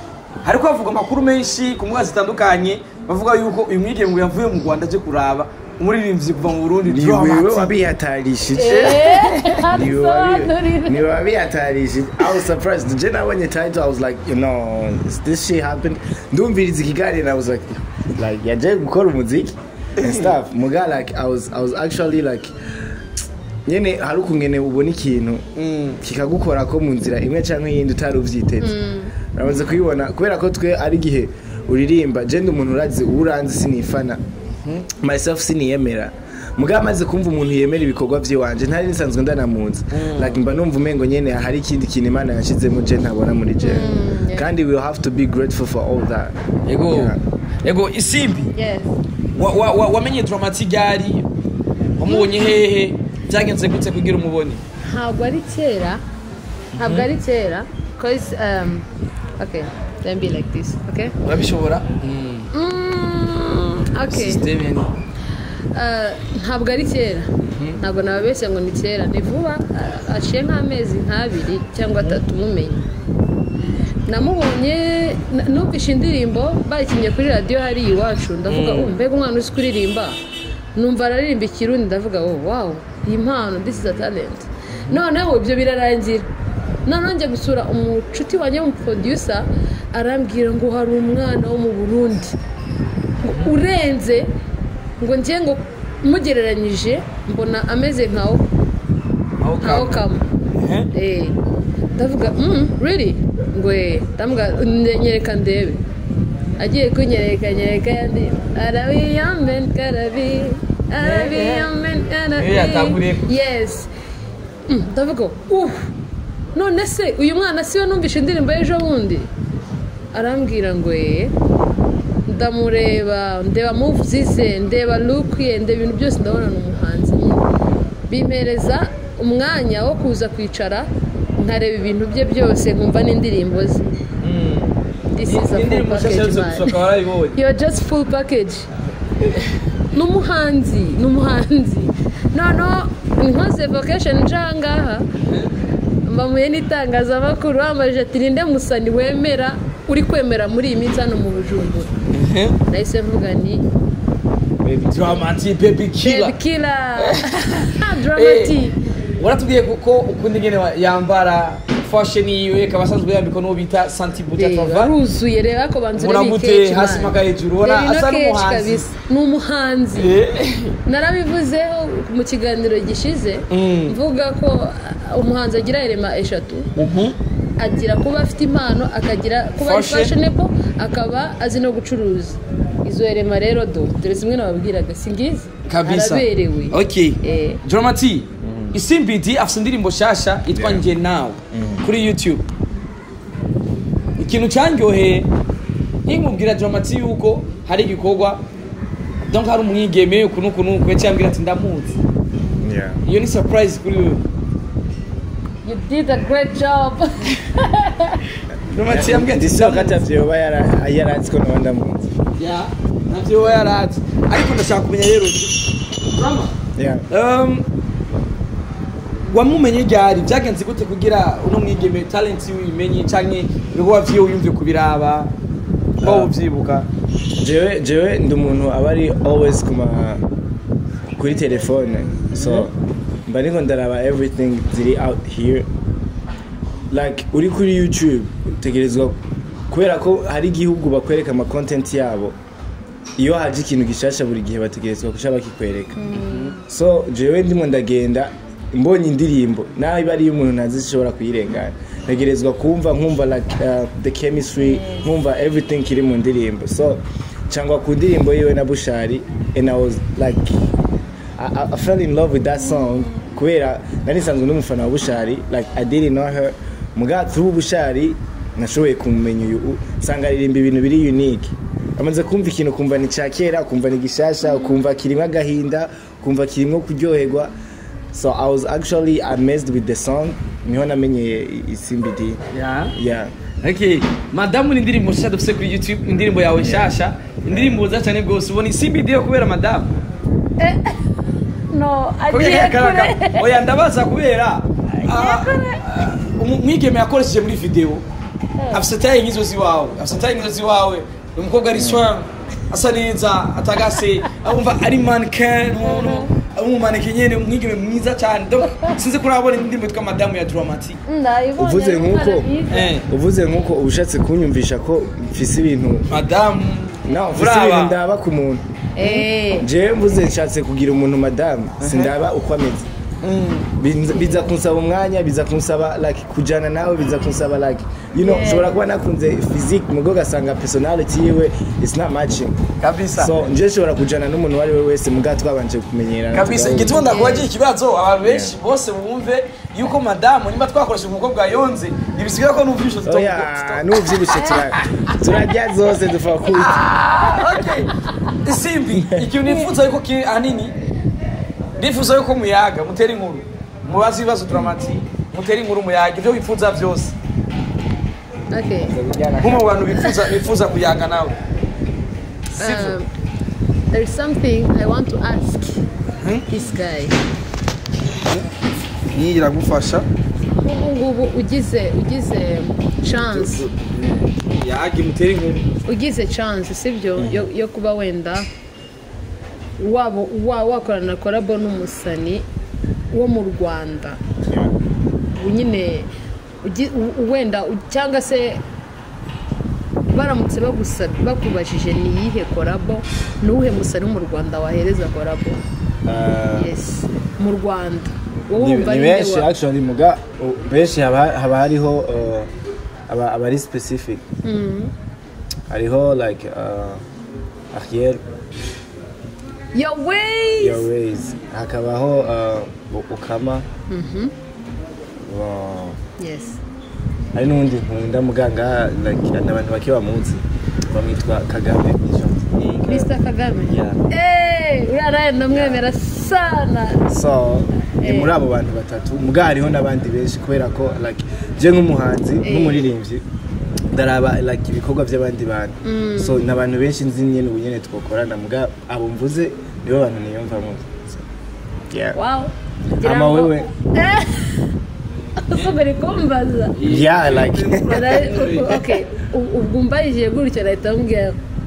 hariko havuga amakuru menshi ku mbuga zitandukanye bavuga yuko uyu mwigeme ngo yavuye mu rwanda aje kuraba umuririmbyi kuva mu burundi ni Drama wewe wabihatarishije. Eh, ni wewe wabiyatarishije ni wewe wabihatarishije. I was surprised. Je nabonye title i was like you know is this shit happened ndumviriza ikiganiro and i was like like yaje gukora umuziki and stuff. Muga like i was i was actually like nyene hari ukungene ubona ikintu kikagukora ko mu nzira imwe cyangwa iyindi utari uvyiteze uramaze kuyibona kubera ko twe ari igihe uririmba je ndi umuntu urazi uranzi sinifana. Myself siniyemera. Mugabo amaze kumva umuntu yemera ibikorwa by'iwanje ntari nisanzwe ndanamunze like mba numva umengo nyene hari ikindi kintu imana yashizemo je ntabona muri je. Kandi we have to be grateful for all that. Yego yego isimbi. Yes. wa- wa- wa- wamenye dramati ryari wamubonye hehe? Byagenze gute kugira umubone ntabwo ari kera. Ntabwo ari kera. Cause um okay let me be like this okay? Urabishobora? Mm, yani. Uh, ntabwo ari kera. Ntabwo nababeshya ngo ni kera. Ni vuba uh, haciye nk'amezi nk'abiri cyangwa atatu mumenye. Namubonye na- numvishe indirimbo bayikinnye kuri radiyo hariya iwacu ndavuga oh mbega umwana uzi kuririmba? Numva araririmba ikirundi ndavuga oh wow iyi mpano this is a talent. Noneho ibyo birarangira. Noneho njya gusura umucuti wanjye w'umuproducer arambwira ngo hari umwana wo mu burundi. Urenze? Ngo njye ngo mugereranyije mbona ameze nkawo nkawo kama ndavuga mm, really? Ngo eh ndavuga "Nde- nyereka ndebe. Agiye kunyereka nyereka yandi. Yatanguriye karabi yes. Ndavuga none se uyu mwana siwe numvishe indirimbo y'ejo bundi? Arambwira ngo eh ndamureba ndeba moves ze ndeba look ye ndeba ibintu byose ndabona ni umuhanzi. Nyine bimpereza umwanya wo kuza kwicara nkareba ibintu bye byose nkumva n'indirimbo ze. This is a full package man. you're just full package. n'umuhanzi n'umuhanzi. Noneho nkoze vacation nje ahangaha mbamuye n'itangazamakuru bambajije ati ninde musani wemera uri kwemera muri iyi minsi hano mu bujumbura? Nahise mvuga ni dramati dramati waratubwiye kuko ukunda ingene wa- yambara fashion yiwe ikaba asanzwe yambikwa n'uwo bita santi buta trava aruzuye reba ko Muramute kenshi hasi mpaka hejuru, asa n'umuhanzi. ni umuhanzi Eh. narabivuzeho mu kiganiro gishize mvuga ko uh, umuhanzi agira irema eshatu agira kuba afite impano akagira kuba ari Fashion. fashionable akaba azi no gucuruza izo rema rero do dore zimwe nababwiraga si ngizi kabisa araberewe okay Eh. Isimbiti afite indirimbo nshasha yitwa nge nawe kuri youtube. Ikintu cyanyoheye nkimubwira dramati yuko hari igikorwa donc hari umwigeme ukuntu ukuntu ukuntu cyambwira ati ndamuzi iyo ni surprise kuri wewe you did a great job. Dramati yambwira ati ndetse wakati ndamuzi avyoba yara- yarazi ko nawe ndamuzi ya navyo we yarazi ariko ndashaka kumenya rero drama um, wamumenye ryari? Byagenze gute kugira uno mwigeme talent uyimenye canke ibikorwa vyiwe yumve kubiraba? Ah. wowe uvyibuka jewe jewe ndi umuntu aba ari always kuma kuri telefone. So mba niko ndaraba everything ziri out here. Like uri kuri youtube utegerezwa kubera ko hari igihugu bakwereka ama content yabo. Iyo haje ikintu gishasha buri gihe bategerezwa kuca bakikwereka. So jewe ndimo ndagenda mbonye indirimbo. Naho iba ariyo umuntu ntazi ishobora kuyirengana. Ntegerezwa kumva nkumva uh, the chemistry nkumva everything kiri mu ndirimbo. So cyangwa ku ndirimbo yiwe na bushari and i was like I, fell in love with that song. Kubera nari nsanzwe n'umufana wa bushari like i didn't know her. Muga through bushari nashoboye kumumenya uyu nsanga aririmba ibintu biri unique. Amaze kumva ikintu ukumva ni cya kera ukumva ni gishasha ukumva kirimo agahinda ukumva kirimo kuryoherwa. So i was actually amazed with the song. Niho namenye isimbidi. Yeah. yeah. Okay. Madamu ni indirimbo nshasha dufise kuri youtube indirimbo yawe nshasha indirimbo nziza cyane rwose ubona isimbidi yo kubera madamu? No Kugira agiye karaka- kure oya ndabaza kubera ah, umwigeme yakoresheje muri video. Afise taye nk'izo ziwawe afise taye nk'izo ziwawe ni umukobwa ari swam asa neza atagase abumva ari mannequin. Umuntu umumaneke nyene umwigeme mwiza cyane. Sinzi ko urabona indirimbo yitwa madamu ya dramati. Ndayibonye uvuze nk'uko eh. Uvuze nk'uko uba ushatse kunyumvisha ko mfise ibintu madamu. Mfise ibintu uraba ndaba ku muntu. Eh. Jewe mvuze nshatse kugira umuntu madamu. Sindaba uko ameze. Biza kunsaba umwanya biza kunsaba like kujana nawe biza kunsaba like you know Yeah. nshobora kuba nakunze physique mugo gasanga personality yiwe is not matching. Kabisa. So nje nshobora kujana n'umuntu uwo ari we wese muga twabanje kumenyerana kabisa. tugahuza. igituma ndakubagira ikibazo abantu benshi bose bumve yuko madamu nimba twakoresheje umukobwa yonze ntibisigaye ko n'ubwisho oya n'uvyibushe tura- turarya zose dupfa Okay. isimbi ikintu nifuza yuko kiri ahanini? Ndifuza yuko muyaga mutera inkuru. Mubaze ibibazo turamati mutera inkuru muyaga ibyo wifuza byose nko mu bantu bifuza kuyaga nawe. Um, there is something i want to ask this guy. Iyi iragufasha. Ubu ngubu ugize ugize chance. Yage mutere inkuru. Ugize chance sibyo? Yo, yo kuba wenda. Wakorana na korabo n'umusani wo mu rwanda. Nyine wenda cyangwa se baramutse bakubajije ni iyihe korabo ni uwuhe musani wo mu rwanda wahereza korabo yes mu rwanda. Ni benshi actually muga benshi haba hariho aba abari specific. Hariho like uh, Ariel Your ways. Your Ways. Hakabaho uh, Ukama. Wow. yes. Hari n'undi nkunda muganga like n'abantu bake bamuzi bamwitwa Kagame. Mr Kagame. Nawe ndamwemera sana. So ni muri abo bantu batatu muga hariho n'abandi benshi kubera ko je nk'umuhanzi nk'umuririmbyi ndaraba like ibikorwa by'abandi bantu. So ni abantu benshi nzi nyine ubu nyine twakorana muga abo mvuze nibo bantu niyumvamo Ama wewe? uri kumbaza. Yeah like okay. Ubwo umbarije gutyo nahita mubwira